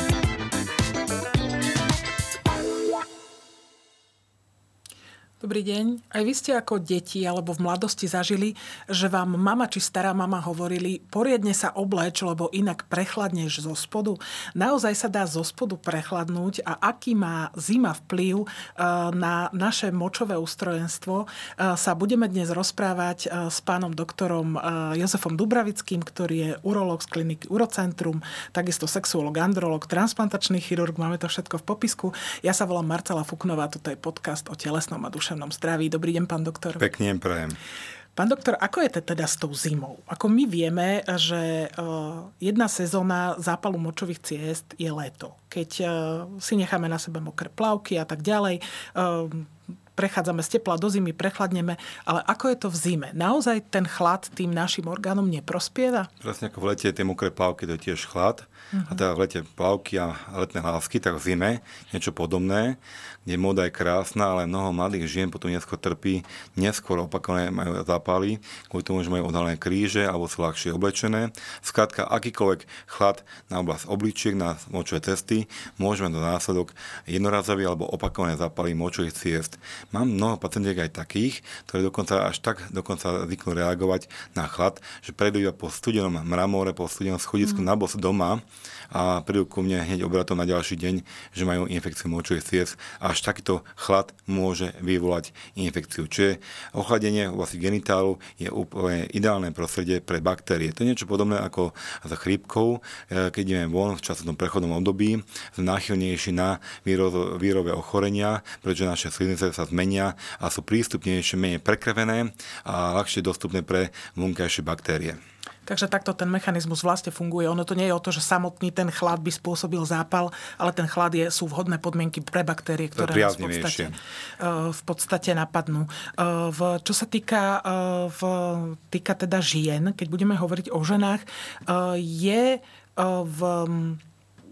Dobrý deň. Aj vy ste ako deti alebo v mladosti zažili, že vám mama či stará mama hovorili, poriadne sa obleč, lebo inak prechladneš zo spodu. Naozaj sa dá zo spodu prechladnúť a aký má zima vplyv e, na naše močové ústrojenstvo, e, sa budeme dnes rozprávať e, s pánom doktorom Jozefom Dubravickým, ktorý je urológ z kliniky Urocentrum, takisto sexuolog, androlog, transplantačný chirurg, máme to všetko v popisku. Ja sa volám Marcela Fuknová, toto je podcast o telesnom a duševnom duševnom zdraví. Dobrý deň, pán doktor. Pekne prajem. Pán doktor, ako je to teda s tou zimou? Ako my vieme, že e, jedna sezóna zápalu močových ciest je leto. Keď e, si necháme na sebe mokré plavky a tak ďalej, e, prechádzame z tepla do zimy, prechladneme, ale ako je to v zime? Naozaj ten chlad tým našim orgánom neprospieva? Presne ako v lete tie mokré plavky, to je tiež chlad. Uh-huh. A teda v lete plavky a letné lásky, tak v zime niečo podobné kde moda je krásna, ale mnoho mladých žien potom neskôr trpí, neskôr opakované majú zápaly, kvôli tomu, že majú odhalené kríže alebo sú ľahšie oblečené. Skrátka, akýkoľvek chlad na oblasť obličiek, na močové cesty, môžeme do následok jednorazový alebo opakované zápaly močových ciest. Mám mnoho pacientiek aj takých, ktorí dokonca až tak dokonca zvyknú reagovať na chlad, že prejdú iba po studenom mramore, po studenom schodisku mm. na bos doma a prídu ku mne hneď obratom na ďalší deň, že majú infekciu močových ciest. Až takýto chlad môže vyvolať infekciu. Čiže ochladenie oblasti genitálu je úplne ideálne prostredie pre baktérie. To je niečo podobné ako za chrípkou, e, keď ideme von v časovom prechodnom období, sme náchylnejší na výrové ochorenia, pretože naše sliznice sa zmenia a sú prístupnejšie, menej prekrvené a ľahšie dostupné pre vonkajšie baktérie. Takže takto ten mechanizmus vlastne funguje. Ono to nie je o to, že samotný ten chlad by spôsobil zápal, ale ten chlad je, sú vhodné podmienky pre baktérie, ktoré nás v podstate, eh, v podstate napadnú. Eh, v, čo sa týka, eh, v, týka teda žien, keď budeme hovoriť o ženách, je v